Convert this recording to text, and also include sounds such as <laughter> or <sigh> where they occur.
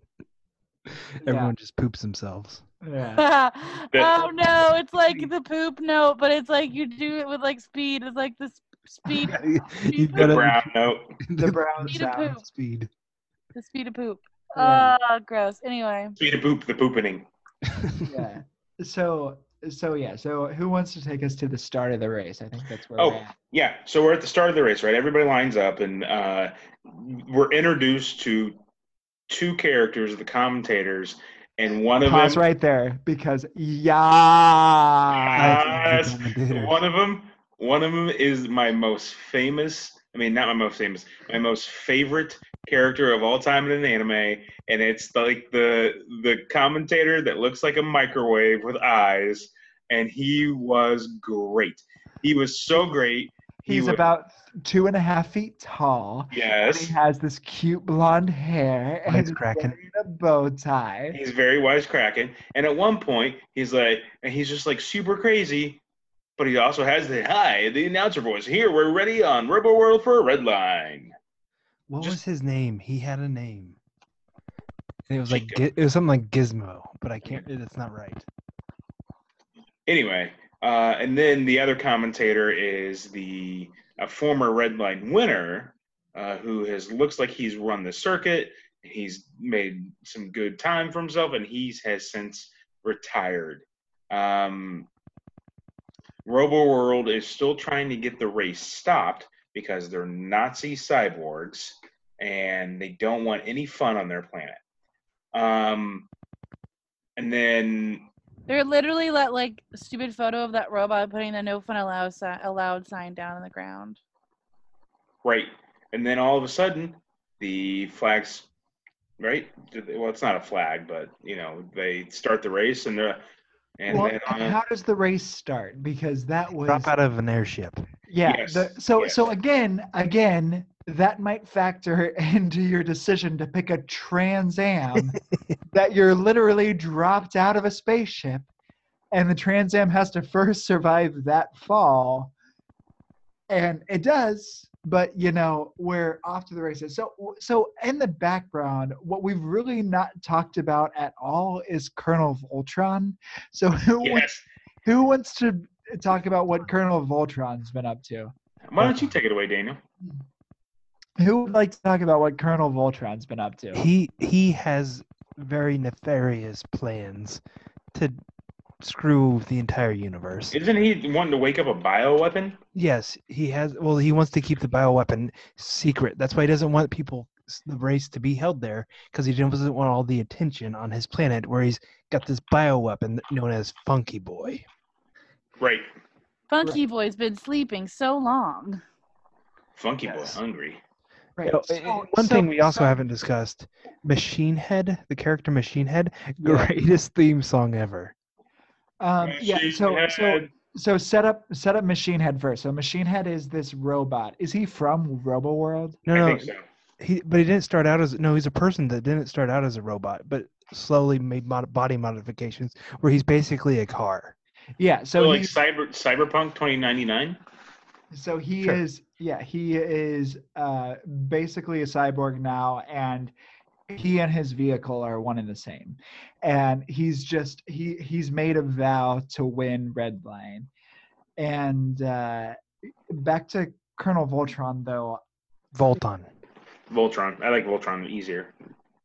Everyone just poops <laughs> themselves. Yeah. oh no, it's like the poop note, but it's like you do it with like speed. It's like the sp- speed, <laughs> you The The gotta <laughs> brown note. the brown Need a sound. poop. speed. the speed of poop. Yeah. Oh, gross. Anyway, Speed of poop. The poopening. Yeah. So, so yeah. So, who wants to take us to the start of the race? I think that's where. Oh. We're at. Yeah, so we're at the start of the race, right? Everybody lines up, and uh, we're introduced to two characters, the commentators, and one of Pause them, right there because Ah. yeah. Yes. Uh, one of them, one of them is my most famous. I mean, not my most famous, my most favorite character of all time in an anime, and it's like the the commentator that looks like a microwave with eyes, and he was great. He was so great. He He's was- about two and a half feet tall. and Yes. He has this cute blonde hair and he's Wisecracking. wearing a bow tie. He's very wisecracking. And at one point, he's like, and he's just like super crazy, but he also has the hi, the announcer voice. Here, we're ready on Robo World for Red Line. What Just- was his name? He had a name. And it was like Chico. Gi- it was something like Gizmo, but I can't. It's not right. Anyway, uh, and then the other commentator is the a former Red Line winner uh, who has looks like he's run the circuit. He's made some good time for himself, and he has since retired. Um, Robo World is still trying to get the race stopped because they're Nazi cyborgs and they don't want any fun on their planet. Um, and then they're literally that like stupid photo of that robot putting the no fun allowed, si- allowed sign down on the ground. Right. And then all of a sudden, the flags, right? Well, it's not a flag, but you know, they start the race and they're and well, then and uh, how does the race start? Because that was Drop out of an airship. yeah. Yes, the, so yes. so again again that might factor <laughs> into your decision to pick a Trans <laughs> Am that you're literally dropped out of a spaceship, and the Trans Am has to first survive that fall. And it does, but you know we're off to the races. So, so in the background, what we've really not talked about at all is Colonel Voltron. So, <laughs> who wa- Yes. who wants to talk about what Colonel Voltron's been up to? Why don't you take it away, Daniel? Who would like to talk about what Colonel Voltron's been up to? He he has very nefarious plans to screw the entire universe. Isn't he wanting to wake up a bioweapon? Yes, he has. Well, he wants to keep the bioweapon secret. That's why he doesn't want people, s- the race, to be held there because he doesn't want all the attention on his planet where he's got this bioweapon known as Funky Boy. Right. Funky Boy's been sleeping so long. Funky Yes. boy, hungry. Right. Oh, eh, so- One so- thing we also so- haven't discussed Machine Head, the character Machine Head, greatest theme song ever. Um, yeah. Machine So, so, Head. so set up, set up Machine Head first. So Machine Head is this robot. Is he from Robo World? No, I no, think so. he, but he didn't start out as, no, he's a person that didn't start out as a robot, but slowly made mod- body modifications where he's basically a car. Yeah. So, So, like he's- cyber cyberpunk 2099. So he Sure. is, yeah, he is uh, basically a cyborg now, and he and his vehicle are one and the same. And he's just he he's made a vow to win Red Line. And uh, back to Colonel Voltron though, Volton. Voltron. I like Voltron easier.